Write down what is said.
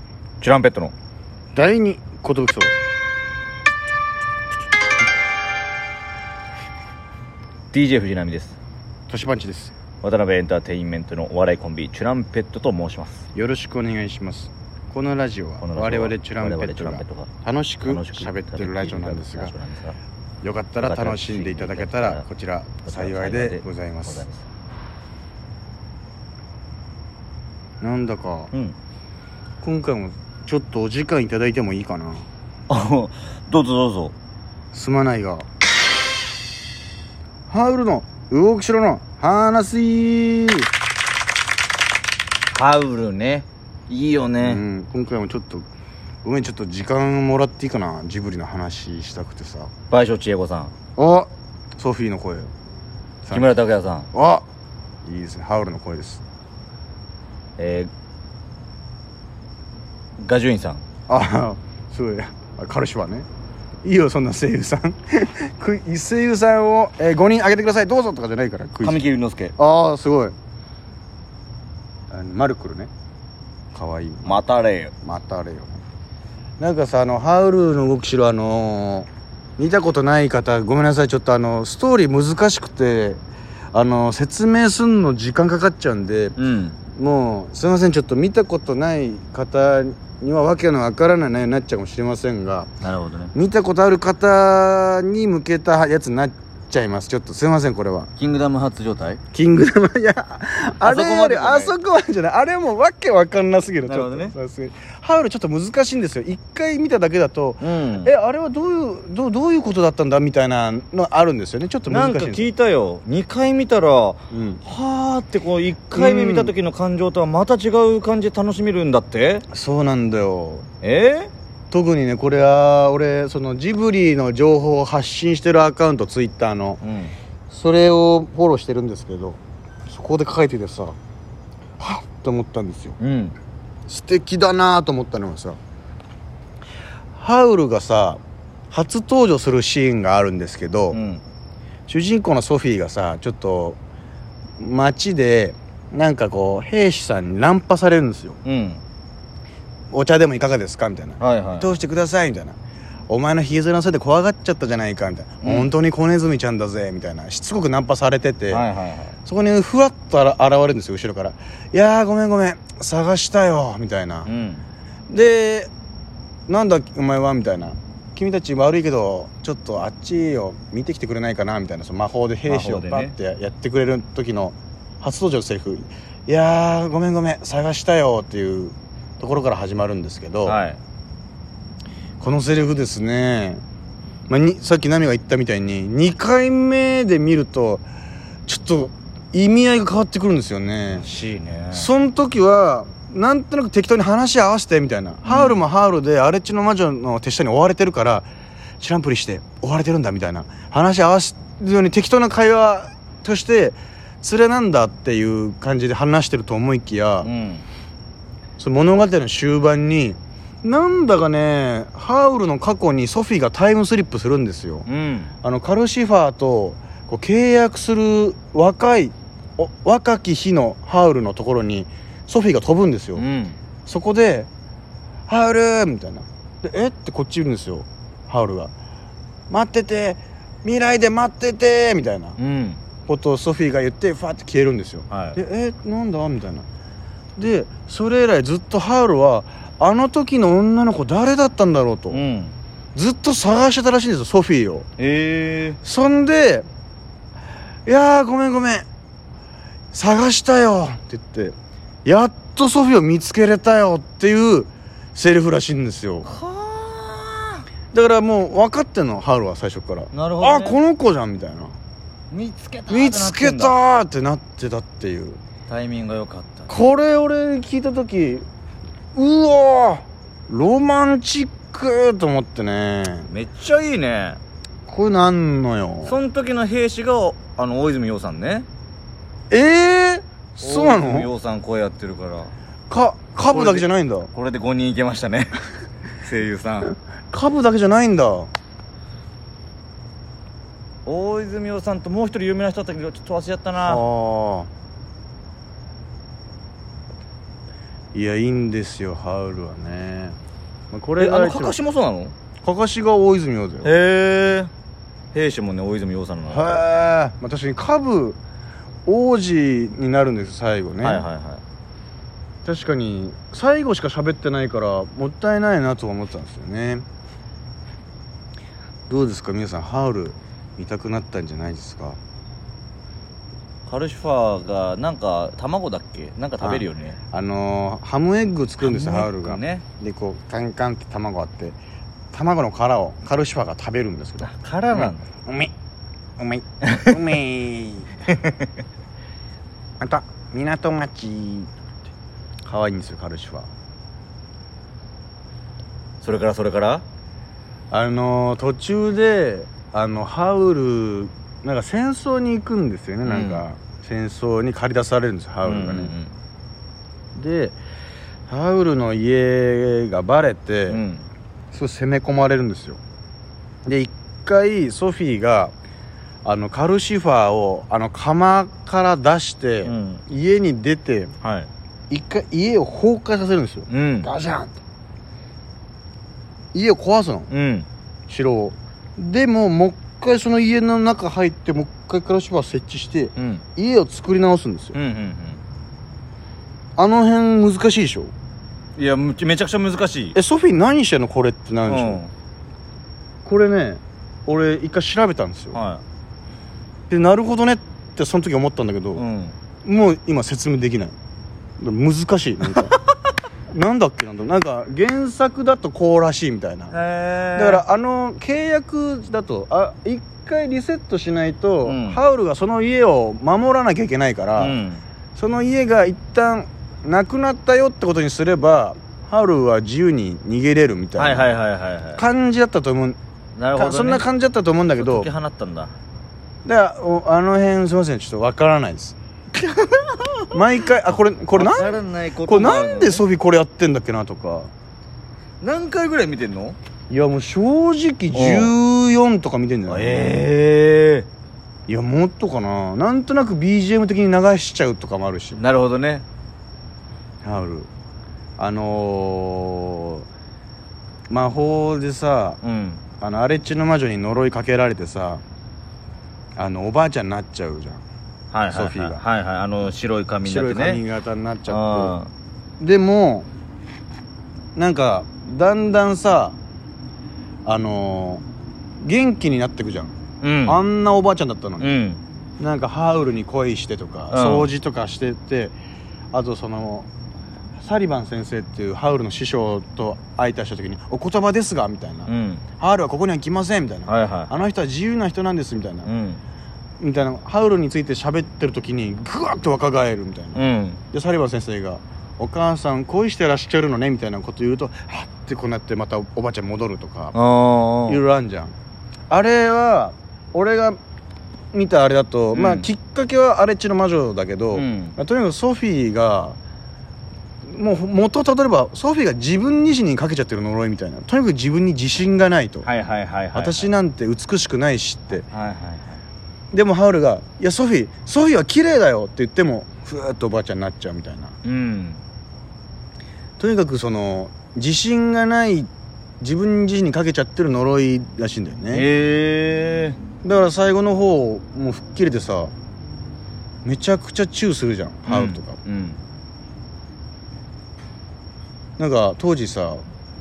チュランペットの第二寿とぶ DJ 藤波です年パンチです渡辺エンターテインメントのお笑いコンビチュランペットと申しますよろしくお願いしますこのラジオはこのラ我ジオは々チュランペットが我々チュランペッ楽しくトが楽しく喋ってるラジオなんですが喋ってるラジオなんですがよかったら楽しんでいただけたらこちら幸いでございますなんだかうん今回もちょっとお時間いただいてもいいかなあ どうぞどうぞすまないがハウルの動く城の話、ハウルねいいようね、ん、今回もちょっとごめんちょっと時間もらっていいかなジブリの話したくてさ倍賞千恵子さんあソフィーの声さ木村拓哉さん、あいいですねハウルの声ですえー、ガジュインさんあすごいあカルシファーねいいよそんな声優さん く声優さんを、えー、5人あげてくださいどうぞとかじゃないからクイズ神木隆之介ああすごいあのマルクルねかわいいまたれよまたあれよなんかさあのハウルの動く城あのー見たことない方ごめんなさいちょっとあのストーリー難しくてあの説明すんの時間かかっちゃうんでうんもうすいませんちょっと見たことない方には訳のわからない内容になっちゃうかもしれませんがなるほどね見たことある方に向けたやつになっちゃいますちょっとすいませんこれはキングダム発状態キングダムい やあれあそこまよでじゃなりいあそこまでじゃないあれもわけわかんなすぎるちょっとなるほさすがにハウルちょっと難しいんですよ一回見ただけだとうんえあれはどういうどうどういうことだったんだみたいなのあるんですよねちょっとな難んしいかんです聞いたよ2回見たらはうん、ーってこう1回目見た時の感情とはまた違う感じで楽しめるんだってそうなんだよえ特にねこれは俺そのジブリの情報を発信してるアカウントツイッターのうんそれをフォローしてるんですけどそこで書いててさはっと思ったんですようん素敵だなと思ったのがさハウルがさ初登場するシーンがあるんですけど、うん主人公のソフィーがさちょっと街でなんかこう兵士さんにナンパされるんですようんお茶でもいかがですかみたいなはいはい通してくださいみたいなお前のひげ面のせいで怖がっちゃったじゃないかみたいな、うん本当に小ネズミちゃんだぜみたいなしつこくナンパされてて、はいはいはいそこにふわっとあら現れるんですよ後ろから「いやーごめんごめん探したよ」みたいなう、んで「なんだお前は」みたいな「君たち悪いけどちょっとあっちを見てきてくれないかな」みたいなその魔法で兵士魔を法でねバッてやってくれる時の初登場のセリフ「いやーごめんごめん探したよ」っていうところから始まるんですけど、はいこのセリフですね、まあ、にさっきナミが言ったみたいに2回目で見るとちょっと意味合いが変わってくるんですよね。しいねその時はなんとなく適当に話し合わせてみたいな、ハウルもハウルで荒地の魔女の手下に追われてるから知らんぷりして追われてるんだみたいな話し合わせるように適当な会話として連れなんだっていう感じで話してると思いきや、うんその物語の終盤になんだかねハウルの過去にソフィーがタイムスリップするんですよ。うんあのカルシファーとこう契約する若いお若き日のハウルのところにソフィーが飛ぶんですよ、うんそこで「ハウル!」みたいなで「えっ?」てこっちいるんですよハウルが「待ってて未来で待ってて!」みたいなうんことをソフィーが言ってファーって消えるんですよはいで「えなんだ?」みたいなでそれ以来ずっとハウルはあの時の女の子誰だったんだろうと、うんずっと探してたらしいんですよソフィーをえそんで「いやーごめんごめん探したよ」って言ってやっとソフィーを見つけれたよっていうセリフらしいんですよーはだからもう分かってんのハウルは最初からあなる「ほどあねこの子じゃん」みたいな見つけた「見つけた!」ってなってたっていうタイミングが良かったこれ俺聞いた時うわーロマンチックと思ってねめっちゃいいねこういうのあんのよその時の兵士があの大泉洋さんねえー、そうな大泉の洋さん声やってるからかカブだけじゃないんだこれで5人いけま したね声優さんカブだけじゃないんだ大泉洋さんともう一人有名な人だったけどちょっと忘れちゃったあなあいやいいんですよハウルはね、まあ、これえあがの一か番かしもそうなのかかしが大泉洋だよへへえ兵士もね大泉洋さんなえ、のまあ、確かにカブ王子になるんですよ最後ね、はいはいは確かに最後しか喋ってないからもったいないなとは思ってたんですよねどうですか皆さんハウル見たくなったんじゃないですかいカルシファーがなんか卵だっけなんか食べるよねあのーハムエッグ作るんですよハウルが、ねでこうカンカンって卵あって卵の殻をカルシファーが食べるんですけどからなんだうめいうめいうめ いまた港町可愛いんですよカルシファーそれからそれからあのー途中であのハウルなんか戦争に行くんですよね、なんか戦争に駆り出されるんですよハウルがね、でハウルの家がバレて、うんうんうんすごい攻め込まれるんですよで一回ソフィーがあのカルシファーをあの釜から出して、うんうん家に出てはい一回家を崩壊させるんですようんガシャンと家を壊すのうん城をでももう一回その家の中入ってもう一回カルシファー設置してうん家を作り直すんですよ、うんうんあの辺難しいでしょうんいやむめちゃくちゃ難しいえソフィー何してんのこれってなうるでしょ、んこれね俺一回調べたんですよ、はでなるほどねってその時思ったんだけいど、うんもう今説明できない難しいな んかなんだっけなんだなんか原作だとこうらしいみたいなだだからあの契約だとあ一回リセットしないと、うんハウルがその家を守らなきゃいけないから、うんその家が一旦なくなったよってことにすればハウルは自由に逃げれるみはたいいなはいはいはいは感じだったと思う、いなるほどかねそんな感じだったと思うんだけど解き放ったんだだからおあの辺すいませんちょっとわからないです 毎回あこれこれわなんからないここれともあなるのねんでソフィーこれやってんだっけなとか何回ぐらい見てんのいやもう正直14とか見てんじゃないえいやもっとかななんとなく BGM 的に流しちゃうとかもあるしなるほどねハウルあのー魔法でさうんあの荒れ地の魔女に呪いかけられてさあのおばあちゃんになっちゃうじゃんはいはいはいソフィーがはいはいあの白い髪になっ白ていね髪型になっちゃってあでもなんかだんだんさあのー元気になってくじゃん、ーうんあんなおばあちゃんだったのうに、んなんかハウルに恋してとか、うん掃除とかしててあとそのサリバン先生っていうハウルの師匠と相対した時に「お言葉ですが」みたいな、うんハウルはここには来ません」みたいな、はいはあの人は自由な人なんです」みたいな、いうんみたいなハウルについて喋ってる時にグワッと若返るみたいな、うんでサリバン先生が「お母さん恋してらっしゃるのね」みたいなこと言うと「はっ」てこうなってまたおばあちゃん戻るとかあいろいあろあんじゃんあれは俺が見たあれだと、うんまあきっかけは「アレッチの魔女」だけど、うんまあとにかくソフィーがもう元をたどればソフィーが自分自身にかけちゃってる呪いみたいなとにかく自分に自信がないと、はいはいはいはい私ななんて美しくないしってはいはいはいでもハウルが「いやソフィーソフィーは綺麗だよ」って言ってもふーっとおばあちゃんになっちゃうみたいなうんとにかくその自信がない自分自身にかけちゃってる呪いらしいんだよねええだから最後の方もう吹っ切れてさめちゃくちゃチューするじゃんハウルとか、うんなんか当時さ